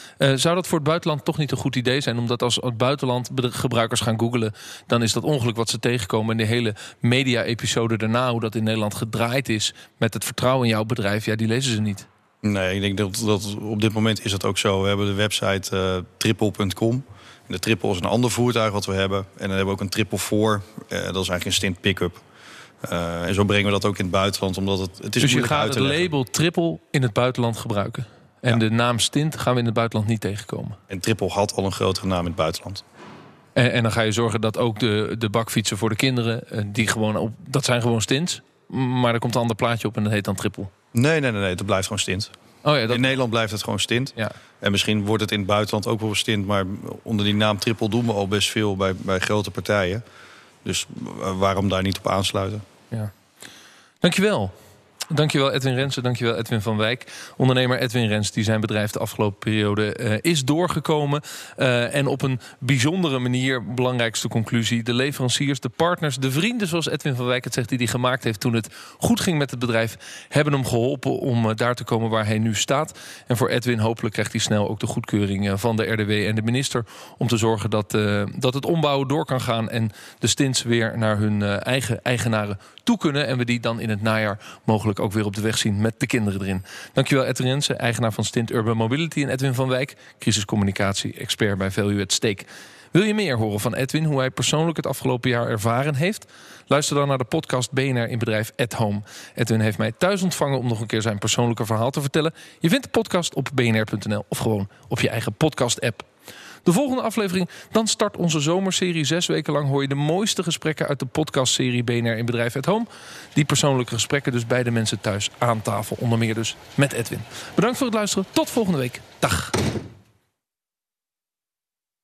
Uh, zou dat voor het buitenland toch niet een goed idee zijn? Omdat als het buitenland gebruikers gaan googlen... dan is dat ongeluk wat ze tegenkomen... en de hele media-episode daarna, hoe dat in Nederland gedraaid is... met het vertrouwen in jouw bedrijf, ja, die lezen ze niet. Nee, ik denk dat, dat op dit moment is dat ook zo. We hebben de website uh, triple.com. De triple is een ander voertuig wat we hebben. En dan hebben we ook een triple voor. Uh, dat is eigenlijk een stint pick-up. Uh, en zo brengen we dat ook in het buitenland. Omdat het, het is dus je gaat het label triple in het buitenland gebruiken? En ja. de naam stint gaan we in het buitenland niet tegenkomen? En triple had al een grotere naam in het buitenland. En, en dan ga je zorgen dat ook de, de bakfietsen voor de kinderen... Eh, die gewoon op, dat zijn gewoon stints. Maar er komt een ander plaatje op en dat heet dan triple. Nee, nee, nee, nee dat blijft gewoon stint. Oh ja, dat... In Nederland blijft het gewoon stint. Ja. En misschien wordt het in het buitenland ook wel stint. Maar onder die naam triple doen we al best veel bij, bij grote partijen. Dus waarom daar niet op aansluiten? Ja. Dankjewel. Dankjewel Edwin Rensen, dankjewel Edwin van Wijk. Ondernemer Edwin Rens, die zijn bedrijf de afgelopen periode uh, is doorgekomen. Uh, en op een bijzondere manier, belangrijkste conclusie... de leveranciers, de partners, de vrienden, zoals Edwin van Wijk het zegt... die hij gemaakt heeft toen het goed ging met het bedrijf... hebben hem geholpen om uh, daar te komen waar hij nu staat. En voor Edwin hopelijk krijgt hij snel ook de goedkeuring van de RDW en de minister... om te zorgen dat, dat het ombouwen door kan gaan... en de stints weer naar hun eigen eigenaren toe kunnen... en we die dan in het najaar mogelijk ook weer op de weg zien met de kinderen erin. Dankjewel Edwin Rensen, eigenaar van Stint Urban Mobility. En Edwin van Wijk, crisiscommunicatie, expert bij Value at Stake. Wil je meer horen van Edwin, hoe hij persoonlijk het afgelopen jaar ervaren heeft? Luister dan naar de podcast BNR in bedrijf at Home. Edwin heeft mij thuis ontvangen om nog een keer zijn persoonlijke verhaal te vertellen. Je vindt de podcast op bnr.nl of gewoon op je eigen podcast-app. De volgende aflevering, dan start onze zomerserie. Zes weken lang hoor je de mooiste gesprekken uit de podcastserie BNR in Bedrijf at Home. Die persoonlijke gesprekken dus bij de mensen thuis aan tafel. Onder meer dus met Edwin. Bedankt voor het luisteren. Tot volgende week. Dag.